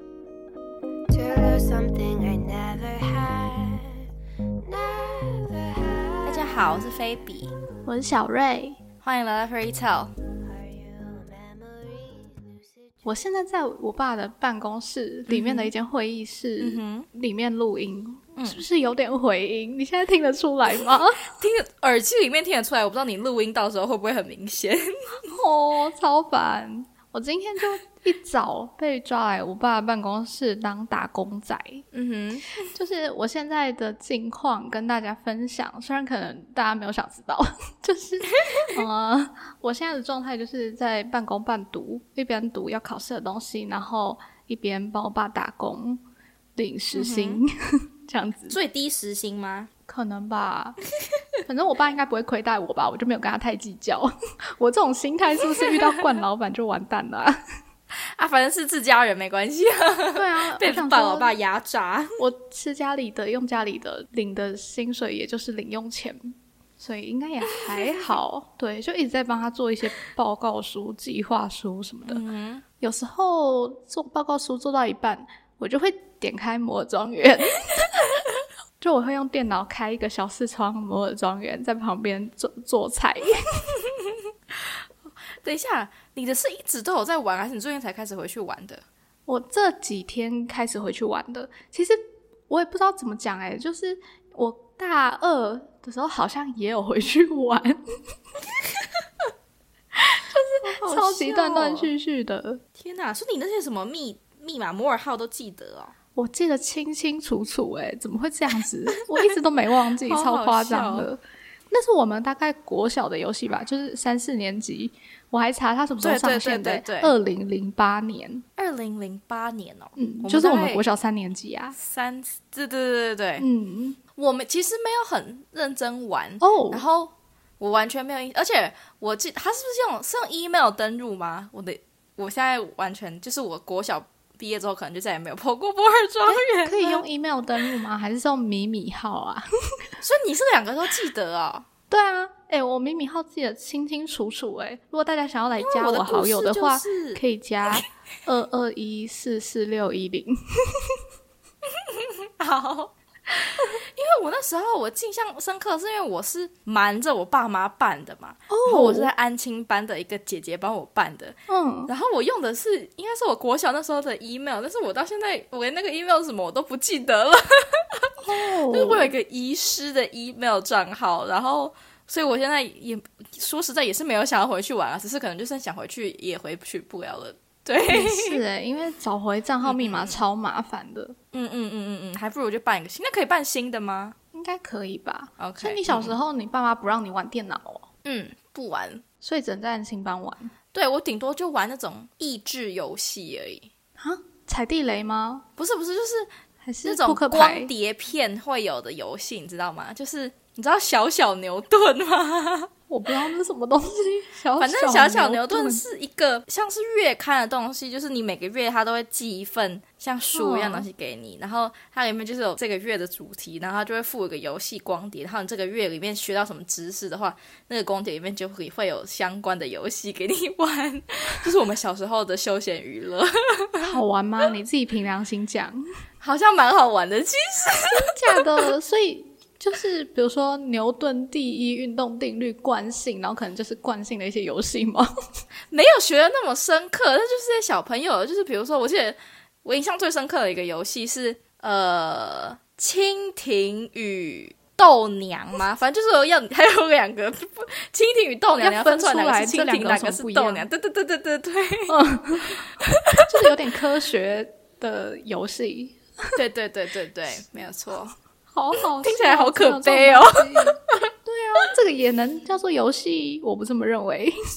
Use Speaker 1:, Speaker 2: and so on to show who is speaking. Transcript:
Speaker 1: To lose something I never had. Never
Speaker 2: 大
Speaker 1: had.
Speaker 2: 家好，我是菲比，
Speaker 3: 我是小瑞，
Speaker 2: 欢迎来到 Free Tell。
Speaker 1: Are you a memory? Lucid
Speaker 3: 我现在在我爸的办公室里面的一间会议室、
Speaker 2: 嗯
Speaker 3: 里面录音，是不是有点回音？你现在听得出来吗？
Speaker 2: 哼，听耳机里面听得出来，我不知道你录音到时候会不会很明显。
Speaker 3: 哦，超烦！我今天就一早被抓来我爸的办公室当打工仔，
Speaker 2: 嗯
Speaker 3: 就是我现在的近况跟大家分享，虽然可能大家没有想知道， 就是呃，我现在的状态就是在半工半读，一边读要考试的东西，然后一边帮我爸打工领时薪， 这样子
Speaker 2: 哼，最低时薪吗？
Speaker 3: 可能吧。反正我爸应该不会亏待我吧，我就没有跟他太计较。 我这种心态是不是遇到惯老板就完蛋了啊、
Speaker 2: 啊，反正是自家人没关系，
Speaker 3: 对 啊，
Speaker 2: 被
Speaker 3: 我想
Speaker 2: 爸
Speaker 3: 说
Speaker 2: 老 爸压榨。
Speaker 3: 我吃家里的，用家里的，领的薪水也就是零用钱，所以应该也还好。对，就一直在帮他做一些报告书、计划书什么的。
Speaker 2: 嗯，
Speaker 3: 有时候做报告书做到一半，我就会点开《摩尔庄园》，就我会用电脑开一个小视窗，《摩尔庄园》在旁边做做菜。
Speaker 2: 等一下，你的是一直都有在玩，还是你最近才开始回去玩的？
Speaker 3: 我这几天开始回去玩的，其实我也不知道怎么讲哎、就是我大二的时候好像也有回去玩，超级断断。续续的，
Speaker 2: 哦天哪，说你那些什么密密码、摩尔号都记得哦。
Speaker 3: 我记得清清楚楚哎、怎么会这样 子？我一直都没忘记，
Speaker 2: 好好
Speaker 3: 超夸张
Speaker 2: 笑哦
Speaker 3: 的。那是我们大概国小的游戏吧，就是三四年级，我还查它什么时候
Speaker 2: 对对
Speaker 3: 上线的、欸
Speaker 2: 对对对
Speaker 3: 二零零八年，
Speaker 2: 二零零八年哦，
Speaker 3: 嗯
Speaker 2: 我，们
Speaker 3: 就是我
Speaker 2: 大
Speaker 3: 们
Speaker 2: 概
Speaker 3: 国小三年级啊，
Speaker 2: 三，对对对对对，
Speaker 3: 嗯，
Speaker 2: 我们其实没有很认真玩，
Speaker 3: 哦
Speaker 2: 嗯然，后我完全没有印，而且我记他是不是用是用 email 登录吗？我的我现在完全就是我国小毕业之后，可能就再也没有碰过摩尔庄
Speaker 3: 哎
Speaker 2: 园了，
Speaker 3: 可以用 email 登录吗？还是用米米号 啊？
Speaker 2: 所以你是两个都记得哦。
Speaker 3: 对 啊，哎、我米米号记得清清楚楚哎、如果大家想要来加
Speaker 2: 我的
Speaker 3: 好友
Speaker 2: 故事
Speaker 3: 话，
Speaker 2: 就是
Speaker 3: 可以加二二一四四六一零。
Speaker 2: 好， 因为我那时候我印象深刻，是因为我是瞒着我爸妈办的嘛，
Speaker 3: 哦
Speaker 2: 然后我是在安亲班的一个姐姐帮我办的，
Speaker 3: 嗯，
Speaker 2: 然后我用的是应该是我国小那时候的 email，但是我到现在我连那个 email 是什么我都不记得了。
Speaker 3: 哦
Speaker 2: 就是我有一个遗失的 email 账号，然后，所以我现在也说实在也是没有想要回去玩啊，只是可能就是想回去也回去不了了。对，
Speaker 3: 也是哎、因为找回账号密
Speaker 2: 嗯
Speaker 3: 码超麻烦的，
Speaker 2: 嗯嗯嗯嗯嗯，还不如就办一个新，那可以办新的吗
Speaker 3: 应该可以吧？
Speaker 2: ？OK，
Speaker 3: 所以你小时候你爸妈不让你玩电脑哦，
Speaker 2: 嗯嗯不玩，
Speaker 3: 所以只能在安心班玩
Speaker 2: 对我顶多就玩那种益智游戏而已，
Speaker 3: 啊？踩地雷吗？
Speaker 2: 不是不是，就是
Speaker 3: 还是
Speaker 2: 那种
Speaker 3: 扑克
Speaker 2: 光
Speaker 3: 牌？
Speaker 2: 碟片会有的游戏，你知道吗？就是你知道小小牛顿吗？
Speaker 3: 我不知道那是什么东西。小
Speaker 2: 反正小小牛
Speaker 3: 牛
Speaker 2: 顿是一个像是月刊的东西，就是你每个月它都会寄一份像书一样的东西给你，然后它里面就是有这个月的主题，然后它就会附一个游戏光碟，然后你这个月里面学到什么知识的话，那个光碟里面就会会有相关的游戏给你玩， 就是我们小时候的休闲娱乐，
Speaker 3: 好玩吗？你自己凭良心讲，
Speaker 2: 好像蛮好玩的。其实
Speaker 3: 假的。 所以就是比如说牛顿第一运动定律惯性，然后可能就是惯性的一些游戏吗？
Speaker 2: 没有学的那么深刻，那就是些小朋友，就是比如说，我记得我印象最深刻的一个游戏是呃蜻蜓与豆娘嘛，反正就是有要还有两个不蜻蜓与豆娘，你
Speaker 3: 要
Speaker 2: 要
Speaker 3: 分
Speaker 2: 出来
Speaker 3: 出
Speaker 2: 哪
Speaker 3: 来
Speaker 2: 个是
Speaker 3: 这
Speaker 2: 蜻
Speaker 3: 两
Speaker 2: 蜓，
Speaker 3: 个
Speaker 2: 哪
Speaker 3: 有什么
Speaker 2: 是
Speaker 3: 不一样
Speaker 2: 豆娘，对对对对对对
Speaker 3: 就是有点科学的游戏，
Speaker 2: 对对对对对，没有错。
Speaker 3: 好好
Speaker 2: 听起来
Speaker 3: 笑
Speaker 2: 好可
Speaker 3: 真的有
Speaker 2: 悲哦
Speaker 3: 这种东西对啊，这个也能叫做游戏？我不这么认为。